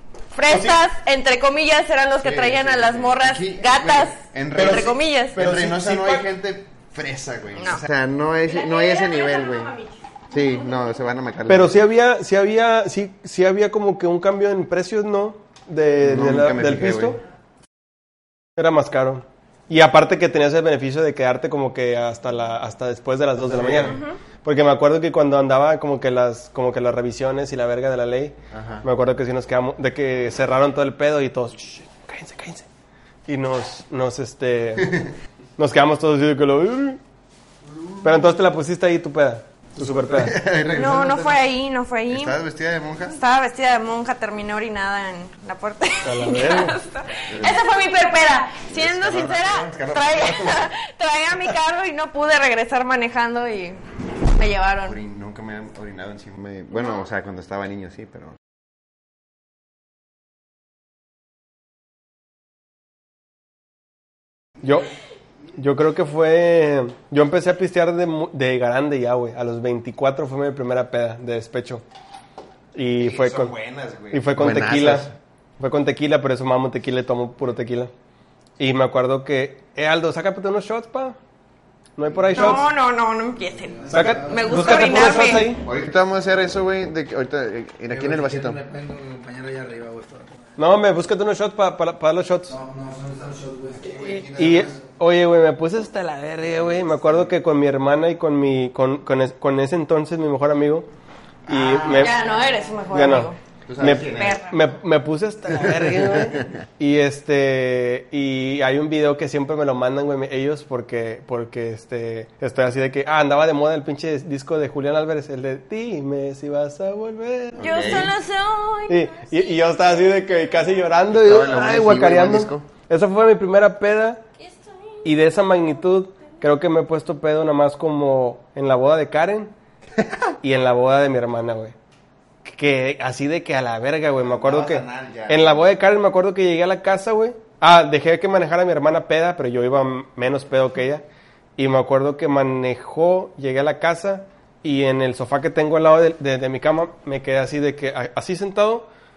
fresas, entre comillas, eran los que traían a las morras Aquí, gatas, güey, en Reynosa- entre comillas? Pero en sí- Reynosa sí no pa- hay gente fresa, güey. No. O sea, no hay, no hay ese nivel, güey. Sí, no, se van a matar. Pero sí había, sí había, sí, sí había como que un cambio en precios, ¿no? De, No, de la- nunca me del fijé, pisto. güey. Era más caro. Y aparte que tenías el beneficio de quedarte como que hasta la hasta después de las 2 de la mañana. Porque me acuerdo que cuando andaba como que las como que las revisiones y la verga de la ley, Ajá. me acuerdo que sí nos quedamos de que cerraron todo el pedo y todos, "Shh, cállense, cállense. Y nos nos este nos quedamos todos así de que lo Pero entonces te la pusiste ahí tu peda, tu super peda. No, no fue ahí, no fue ahí. ¿Estabas vestida de monja? Estaba vestida de monja, terminé orinada en la puerta. A la de mi verga. casa. Esa fue mi perpera. Siendo Escalón, sincera, escalón. traía, traía mi carro y no pude regresar manejando y me llevaron. Orin- nunca me han orinado encima. Me- bueno, o sea, cuando estaba niño sí, pero. Yo, yo creo que fue. Yo empecé a pistear de, mu- de grande ya, güey. A los 24 fue mi primera peda de despecho. Y fue con. buenas, güey. Y fue con Buenazas. tequila. Fue con tequila, por eso mamo tequila y tomo puro tequila. Y me acuerdo que. Eh, Aldo, sácate unos shots, pa. No hay por ahí No, shots. no, no, no empiecen. Saca- Me gusta búscate puros orinarme. shots ahí. Ahorita vamos a hacer eso, güey. de que Ahorita, eh, mira, aquí en el vasito. Le prendo a mi compañero allá arriba, güey. todo. No, me búscate unos shots para los shots. No, no, son están shots, güey. Sí, güey, aquí nada Y, más. oye, güey, me puse hasta la verga, güey. Me acuerdo que con mi hermana y con mi. Con, con, es- con ese entonces mi mejor amigo. Y me, Ah, Ya no eres su mejor Ya amigo. no. Tú Me, sabes quién eres. me- me puse hasta la verga, güey. Y este. Y hay un video que siempre me lo mandan, güey, me- ellos, porque. Porque este. Estoy así de que. Ah, andaba de moda el pinche disco de Julián Álvarez, el de Dime si vas a volver. Yo Ok. solo soy. Y, y- y yo estaba así de que casi llorando. Y, Estaba en la ay, UNAM, guacareando. sí, güey, en el disco. Esa fue mi primera peda. Y de esa magnitud, creo que me he puesto pedo nada más como en la boda de Karen y en la boda de mi hermana, güey. Que así de que a la verga, güey. Me acuerdo que. Andabas anal ya. En la boda de Karen me acuerdo que llegué a la casa, güey. Ah, dejé que manejara a mi hermana peda, pero yo iba m- menos pedo que ella. Y me acuerdo que manejó, llegué a la casa y en el sofá que tengo al lado de, de- de mi cama me quedé así de que, a- así sentado.